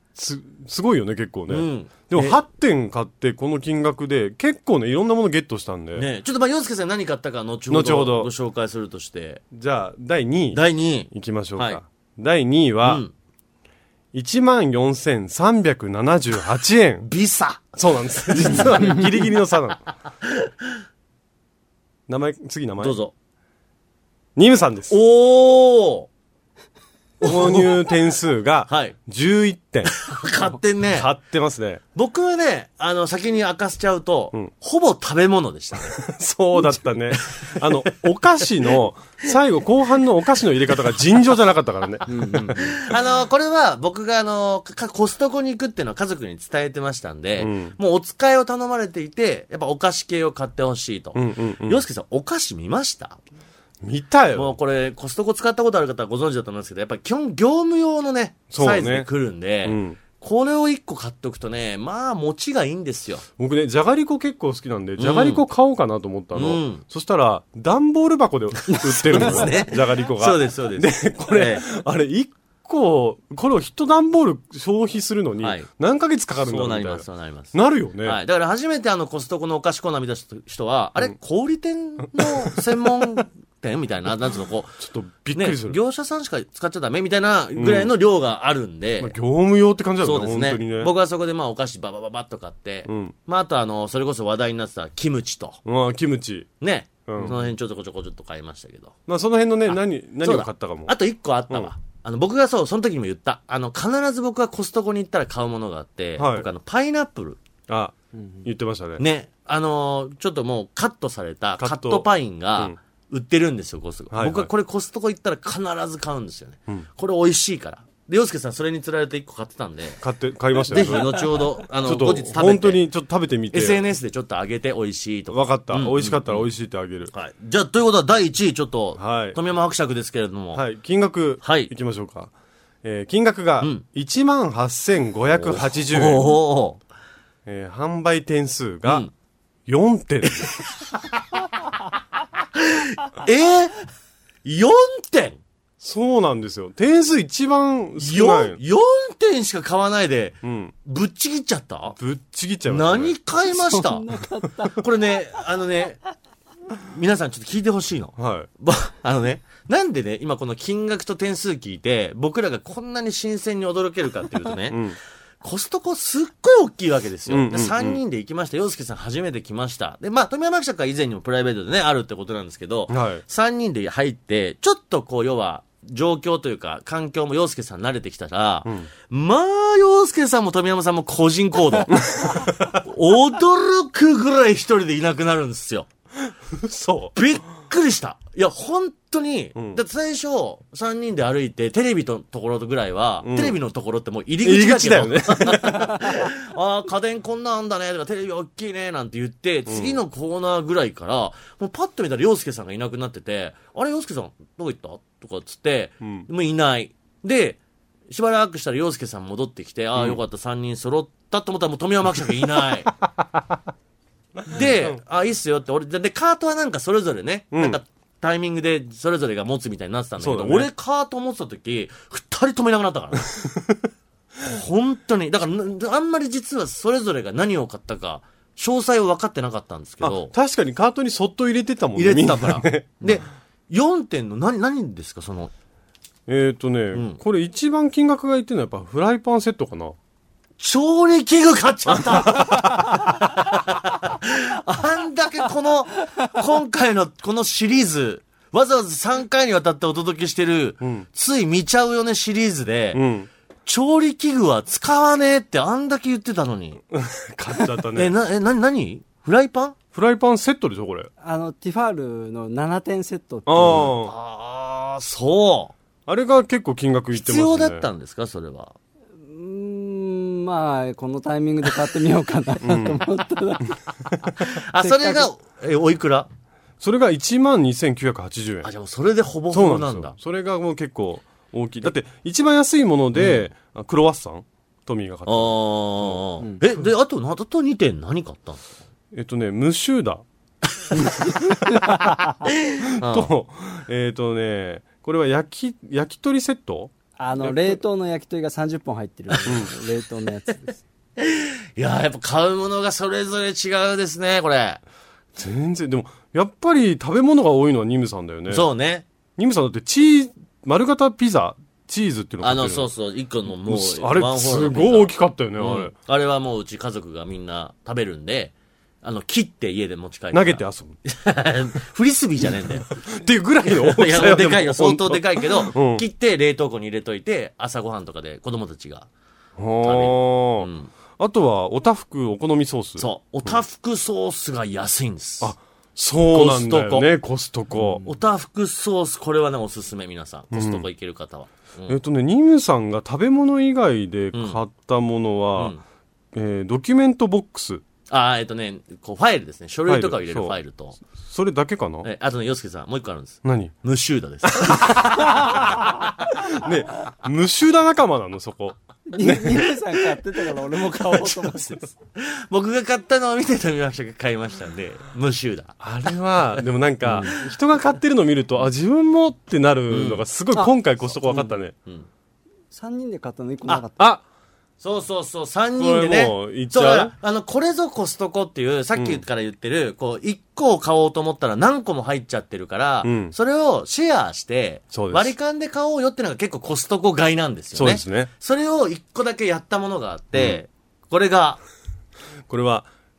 す、すごいよね、結構ね。うんでも、8点買って、この金額で、結構ね、いろんなものゲットしたんで。ねえちょっとまあ、洋介さん何買ったか後ほど後ほどご紹介するとして。じゃあ、第2位、第2位。いきましょうか。はい第2位は、うん14,378円。ビサ。そうなん です。実はね、ギリギリの差なの。名前、次名前。どう。ぞ。ニムさんです。おー購入点数が はい11点。買ってんね。買ってますね。僕はね、あの、先に明かしちゃうと、んほぼ食べ物でした ね。そうだったね。あの、お菓子の、最後、後半のお菓子の入れ方が尋常じゃなかったからね。あの、これは僕があの、かコストコに行くっていうのは家族に伝えてましたんで、うんもうお使いを頼まれていて、やっぱお菓子系を買ってほしいと。うんうんうん洋介さん、お菓子見ました見たもうよ。これ、コストコ使ったことある方はご存知だと思うんですけど、やっぱり基本業務用のね、そうねサイズで来るんで、うんこれを一個買っとくとね、まあ、持ちがいいんですよ。僕ね、じゃがりこ結構好きなんで、じゃがりこ買おうかなと思ったの。うんそしたら、段ボール箱で売ってるのそよ、うですねじゃがりこが。そうです、そうです。で、ここれ、あれ、1個、これを一段ボール消費するのにはい、何ヶ月かかるんだろそううみたいなりな。ます、そうなります。なるよね。はい。だから初めてあのコストコのお菓子コーナー見た人は、あれ、小売店の専門店みたいな、なんつうの、こう。ちょっと びっくりする。ね、業者さんしか使っちゃダメみたいなぐらいの量があるんで。まあ業務用って感じだそようね、です本当にね。ね。僕はそこでまあお菓子ババババッと買って、うんまああとあの、それこそ話題になってたキムチと、まあ、キムチ。ね、うんその辺ちょこちょこちょっと買いましたけど。まあ、その辺のね、何、そ何うをだ買ったかも。あと一個あったわ。うんあの、僕がそう、その時にも言った。あの、必ず僕はコストコに行ったら買うものがあって、はい僕あの、パイナップル。あ、言ってましたね。ね、あのーちょっともうカットされたカカッットトパインうがん売ってるんですよ、コストコ。はいはい僕はこれコストコ行ったら必ず買うんですよね。これ美味しいから。で、洋介さんそれにつられて1個買ってたんで、買って、買いましたぜよ。ひそれ後ほど、あちょの、っ後と日食べて。本当にちょっと食べてみて。 SNS でちょっとあげて美味しいとか。分かった。美味しかったら美味しいってあげる。はい。じゃあ、ということは第1位、ちょっと、はい富山伯爵ですけれども、はい。金額、はい行きましょうか。えー金額が、18,580円。おーえー販売点数うがん4点。えー、4点そうなんですよ。点数一番少ない 4, 点しか買わないで、うん。ぶっちぎっちゃったぶっちぎっちゃいます、何買いましたこれね、あのね、皆さんちょっと聞いてほしいの。はばあのね、なんでね、今この金額と点数聞いて、僕らがこんなに新鮮に驚けるかっていうとね、い。うん。コストコすっごい大きいわけですよ。うんうんうんで3人で行きました。洋介さん初めて来ました。で、まあ、富山伯爵は以前にもプライベートでね、あるってことなんですけど、はい3人で入って、ちょっとこう、要は、状況というか、環境も洋介さん慣れてきたら、まあ、洋介さんも富山さんも個 人行動。驚くぐらい一人でいなくなるんですよ。嘘。びっくりした。いや、本当に、んだって最初、3人で歩いて、テレビのところぐらいは、テレビのところってもう入り入口りだ口だけどよ、ね。 ああ、家電こんなんあんだね、とか、テレビ大きいね、なんて言って、次のコーナーぐらいから、もうパッと見たら洋介さんがいなくなってて、あれ、洋介さん、どこ行ったとかっつって、んもういない。で、しばらくしたら洋介さん戻ってきて、ああ、よかった、3人揃ったと思ったら、もう富山伯爵い ない。で、あ、いいっすよって、俺、で、でカートはなんかそれぞれね、んなんか、タイミングでそれぞれが持つみたいになってたんだけそど、うだね俺カート持ってた時、二人止めなくなったからね。本当に。だからな、あんまり実はそれぞれが何を買ったか、詳細を分かってなかったんですけあど、確かにカートにそっと入れてたもんね。入れてたから。みんなねで、4点の何、何ですか、その、 えっとね、んこれ一番金額がいってるのはやっぱフライパンセットかな。調理器具買っちゃっ たあんだけこの、今回のこのシリーズ、わざわざ3回にわたってお届けしてる、つい見ちゃうよねシリーズで、うん。調理器具は使わねえってあんだけ言ってたのに。買っちゃった え、ね。な、え、な、何フライパンフライパンセットでしょ、これ。あの、ティファールの7点セットっていうああ。ああ、そう。あれが結構金額いってます必ね。要だったんですかそれは。うーん、まあ、このタイミングで買ってみようかなと思ったら、あ、それが、え、おいくらそれが12,980円あ、。じゃあもうそれでほぼそほぼうななんんですよだ。。それがもう結構大きい。だって、一番安いもので、あクロワッサントミーが買あった。あ、え、で、あと、あと2点何買ったんですえっとね、ムシュー ダかと、えっとね、これは焼き、焼き鳥セットあの、冷凍の焼き鳥が30本入ってる、冷凍のやつです。いやー、やっぱ買うものがそれぞれ違うですね、これ。全然、でも、やっぱり食べ物が多いのはニムさんだよね。そうね。ニムさんだってチー、丸型ピザ、チーズっていうのあ買ってるの、そうそう、1個のもう、あれ、すごい大きくかったよね、ああれ。あれはもううち家族がみんな食べるんで、あの、切って家で持ち帰って。投げて遊ぶ。 フリスビーじゃねえん だよ。っていうぐらいのい大きや、さもようでかいよ。相当い。でかいけど、うん切って冷凍庫に入れといて、朝ごはんとかで子供たちが。ほーうんあとは、おたふくお好みソース。そう。おたふくソースが安いんです。あそうなんだよね、コストコ。おたふくソース、これはね、おすすめ皆さん。コストコ行ける方は。うんえっとね、ニムさんが食べ物以外で買ったものは、うんえードキュメントボックス。あー、えっとね、こうファイルですね。書類とかを入れるフファァイイルと。それだけかなえ、あとね、洋介さん、もう一個あるんです。何無臭だです。ね、無臭だ仲間なの、そこ。ニムさん買ってたから俺も買おうと 思って。僕が買ったのを見てたみましたが買いましたんで、無臭だ。あれ は、でもなんか、人が買ってるの見ると、あ、自分もってなるのがすごい、うん今回コストコ分かったね。 3人で買ったの1個なかった。あ そうそうそう、三人でね。これもういっちゃそううだからあの、これぞコストコっていう、さっきから言ってる、こう、一個を買おうと思ったら何個も入っちゃってるから、うんそれをシェアして、そうです割り勘で買おうよってのが結構コストコ買いなんですよね。そうですね。それを一個だけやったものがあって、これが、これは、